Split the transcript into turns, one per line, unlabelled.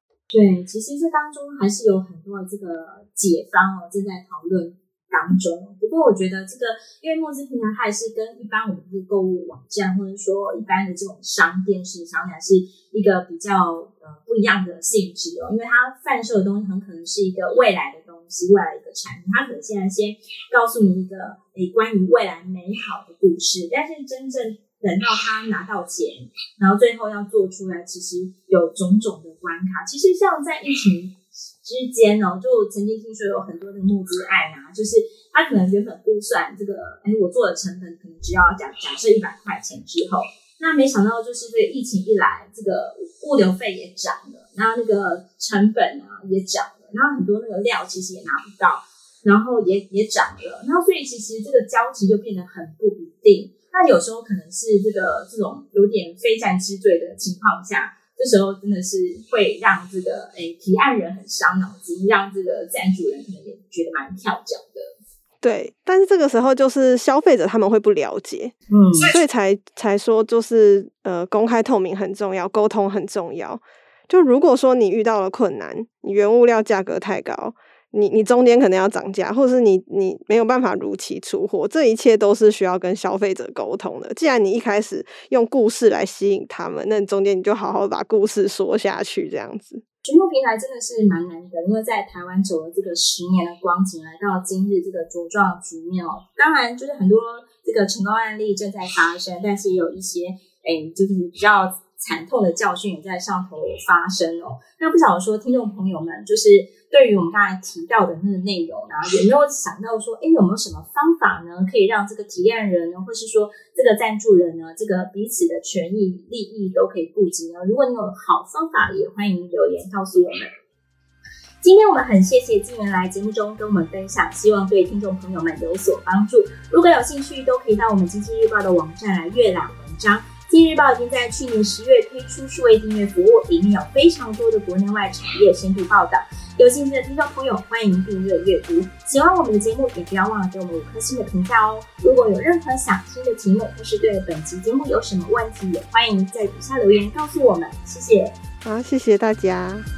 对，其实这当中还是有很多的这个解方哦，正在讨论。当中，不过我觉得这个，因为募资平台它还是跟一般我们的购物网站或者说一般的这种商店，实际上还是一个比较呃不一样的性质哦。因为它贩售的东西很可能是一个未来的东西，未来一个产品，他可能现在先告诉你一个诶关于未来美好的故事，但是真正等到他拿到钱，然后最后要做出来，其实有种种的关卡。其实像在疫情。之间哦，就曾经听说有很多的募资案啊，就是他可能原本估算这个，哎，我做的成本可能只要假假设一百块钱之后，那没想到就是这个疫情一来，这个物流费也涨了，那那个成本啊也涨，然后很多那个料其实也拿不到，然后也也涨了，然后所以其实这个交期就变得很不一定。那有时候可能是这个这种有点非战之罪的情况下。这时候真的是会让这个诶提案人很伤脑筋，让这个赞助人可能也觉得蛮跳脚的。
对，但是这个时候就是消费者他们会不了解，
嗯，
所以才才说就是呃公开透明很重要，沟通很重要。就如果说你遇到了困难，你原物料价格太高。你你中间可能要涨价，或者是你你没有办法如期出货，这一切都是需要跟消费者沟通的。既然你一开始用故事来吸引他们，那你中间你就好好把故事说下去，这样子。
直播平台真的是蛮难的，因为在台湾走了这个十年的光景，来到今日这个茁壮局面哦。当然，就是很多这个成功案例正在发生，但是有一些诶，就是比较惨痛的教训也在上头发生哦。那不晓得说，听众朋友们就是。对于我们刚才提到的那个内容啊，有没有想到说，哎，有没有什么方法呢，可以让这个提案人呢，或是说这个赞助人呢，这个彼此的权益利益都可以顾及呢？如果你有好方法，也欢迎留言告诉我们。今天我们很谢谢金源来节目中跟我们分享，希望对听众朋友们有所帮助。如果有兴趣，都可以到我们经济日报的网站来阅览文章。经济日报已经在去年十月推出数位订阅服务，里面有非常多的国内外产业深度报道。有兴趣的听众朋友，欢迎订阅阅读。喜欢我们的节目，也不要忘了给我们五颗星的评价哦。如果有任何想听的题目，或是对本期节目有什么问题，也欢迎在底下留言告诉我们。谢谢。
好，谢谢大家，